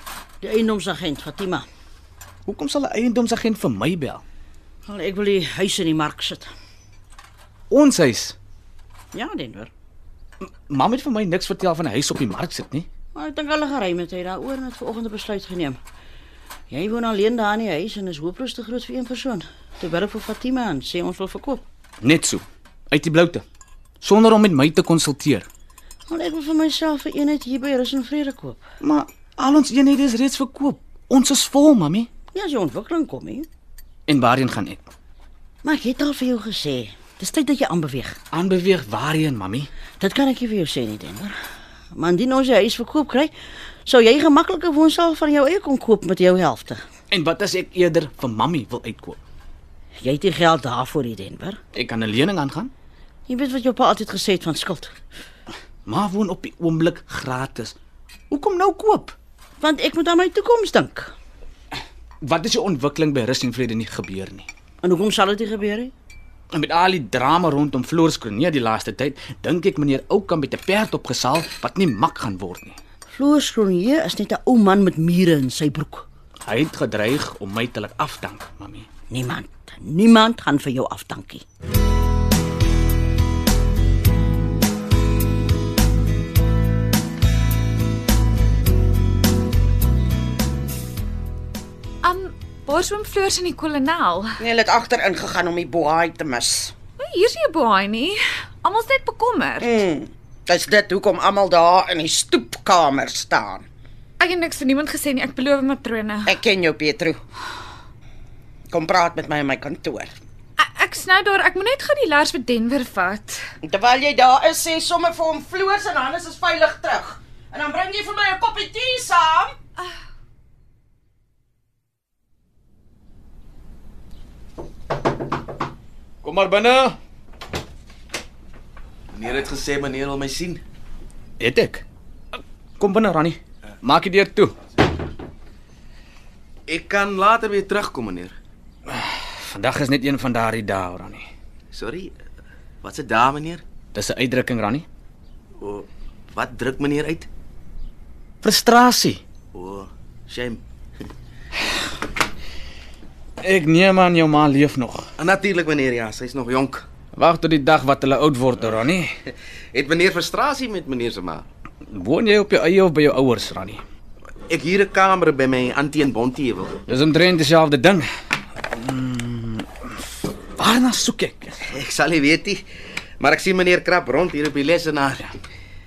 Die eiendomsagent Fatima. Hoekom sal 'n eiendomsagent vir my bel? Al ek wil die huis in die mark sit. Ons huis. Ja, Denver. Mam het vir my niks vertel van 'n huis op die mark sit nie. Maar ek dink hulle gery met hy daaroor net vanoggend 'n besluit geneem. Jy woon alleen daar in die huis en is hopeloos te groot vir een persoon. Toe bel ek vir Fatima en sê ons wil verkoop. Net so, uit die bloute, sonder om met my te konsulteer. Want ek wil vir myself 'n eenheid hier by Rus en Vrede koop. Maar al ons eenhede is reeds verkoop. Ons is vol, mami. Ja, as jy ontwikkeling kom hier. En waarheen gaan ek? Maar ek het al vir jou gesê, dis tyd dat jy aanbeweeg. Aanbeweeg waarheen, mami? Dit kan ek nie vir jou sê nie, Denver. Maar indien ons jou huis verkoop kry, sou jy gemakliker woonsaal van jou eie kon koop met jou helfte. En wat as ek eerder vir mami wil uitkoop? Jy het nie geld daarvoor nie, Denver. Ek kan 'n lening aangaan. Jy weet wat jou pa altyd gesê het van skuld. Maar woon op die oomblik gratis. Hoekom nou koop? Want ek moet aan my toekoms dink. Wat is die ontwikkeling by Rus en Vrede nie gebeur nie? En hoekom sal dit nie gebeur nie? En met al die drama rondom Floorskronie die laaste tyd, dink ek meneer Oukamp het 'n perd opgesaal wat nie mak gaan word nie. Floors Cronje is net 'n ou man met mure in sy broek. Hy het gedreig om my te laat afdank, mami. Niemand, niemand gaan vir jou afdankie. Um, waar swem Floors in die kolonel? Nee, hulle het agterin gegaan om die boei te mis. Nee, hier's nie 'n baai nie. Almal's net bekommerd. Mm. Dis dit hoekom almal daar in die stoepkamer staan. Ek het niks vir niemand gesê nie. Ek beloof matrone. Ek ken jou, Petro. Kom praat met my in my kantoor. Ek, ek snou daar. Ek moet net gou die lers vir Denver vat. Terwyl jy daar is, sê sommer vir hom Floors en Hannes is veilig terug. En dan bring jy vir my 'n koppie tee saam. Kom maar binne. Meneer het gesê meneer wil my sien. Het ek. Kom binne, Ronnie. Maak die deur toe. Ek kan later weer terugkom, meneer. Vandag is net een van daardie dae, Ronnie. Sorry. Wat se dae, meneer? Dis 'n uitdrukking, Ronnie. O, wat druk meneer uit? Frustrasie. O, shame. Ek neem aan jou ma leef nog. En natuurlik meneer, ja, sy's nog jonk. Wag tot die dag wat hulle oud word, Ronnie. Het meneer frustrasie met meneer se ma? Woon jy op jou eie of by jou ouers, Ronnie? Ek huur 'n kamer by my auntie in Bontewil. Dis omtrent dieselfde ding. Mm, Waarna soek ek? Ek sal nie weet nie, maar ek sien meneer krap rond hier op die lesenaar.